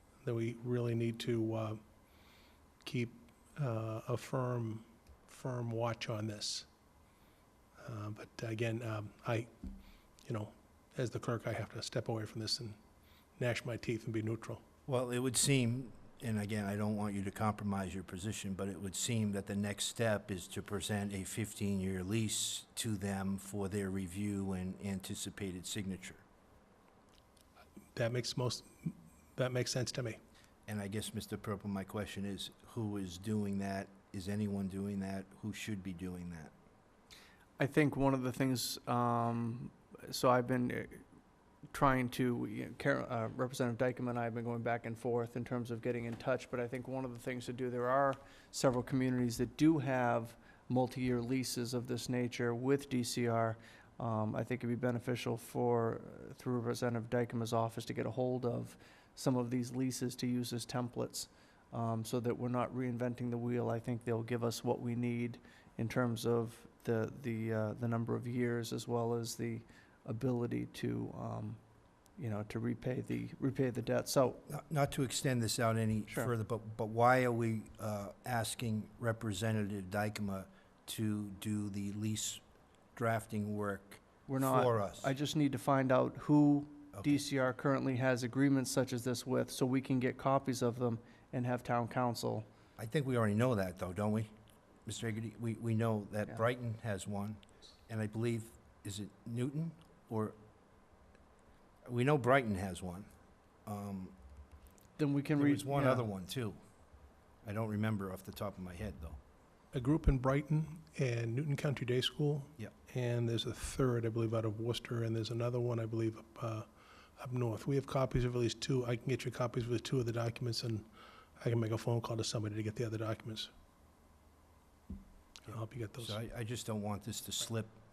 that we really need to uh, keep uh, a firm, firm watch on this. Uh, But again, um, I, you know, as the clerk, I have to step away from this and gnash my teeth and be neutral. Well, it would seem, and again, I don't want you to compromise your position, but it would seem that the next step is to present a 15-year lease to them for their review and anticipated signature. That makes most, that makes sense to me. And I guess, Mr. Purple, my question is, who is doing that? Is anyone doing that? Who should be doing that? I think one of the things, um, so I've been uh, trying to, you know, Car- uh, Representative Dykeman and I have been going back and forth in terms of getting in touch, but I think one of the things to do, there are several communities that do have multi-year leases of this nature with DCR. Um, I think it'd be beneficial for, uh, through Representative Dykeman's office, to get a hold of some of these leases to use as templates, um, so that we're not reinventing the wheel. I think they'll give us what we need in terms of the, the, uh, the number of years as well as the ability to, um, you know, to repay the, repay the debt. So, Not- Not to extend this out any Sure. further, but, but why are we uh, asking Representative Dykema to do the lease drafting work we're not, for us? I just need to find out who Okay. DCR currently has agreements such as this with, so we can get copies of them and have town council. I think we already know that, though, don't we? Mr. Hagerty, we, we know Yeah. that Brighton has one, and I believe, is it Newton, or, we know Brighton has one. Um, Then we can There read. was one yeah. other one, too. I don't remember off the top of my head, though. A group in Brighton and Newton Country Day School. Yep. And there's a third, I believe, out of Worcester, and there's another one, I believe, up, uh, up north. We have copies of at least two. I can get you copies of the two of the documents, and I can make a phone call to somebody to get the other documents. I'll help you get those. So I, I just don't want this to slip.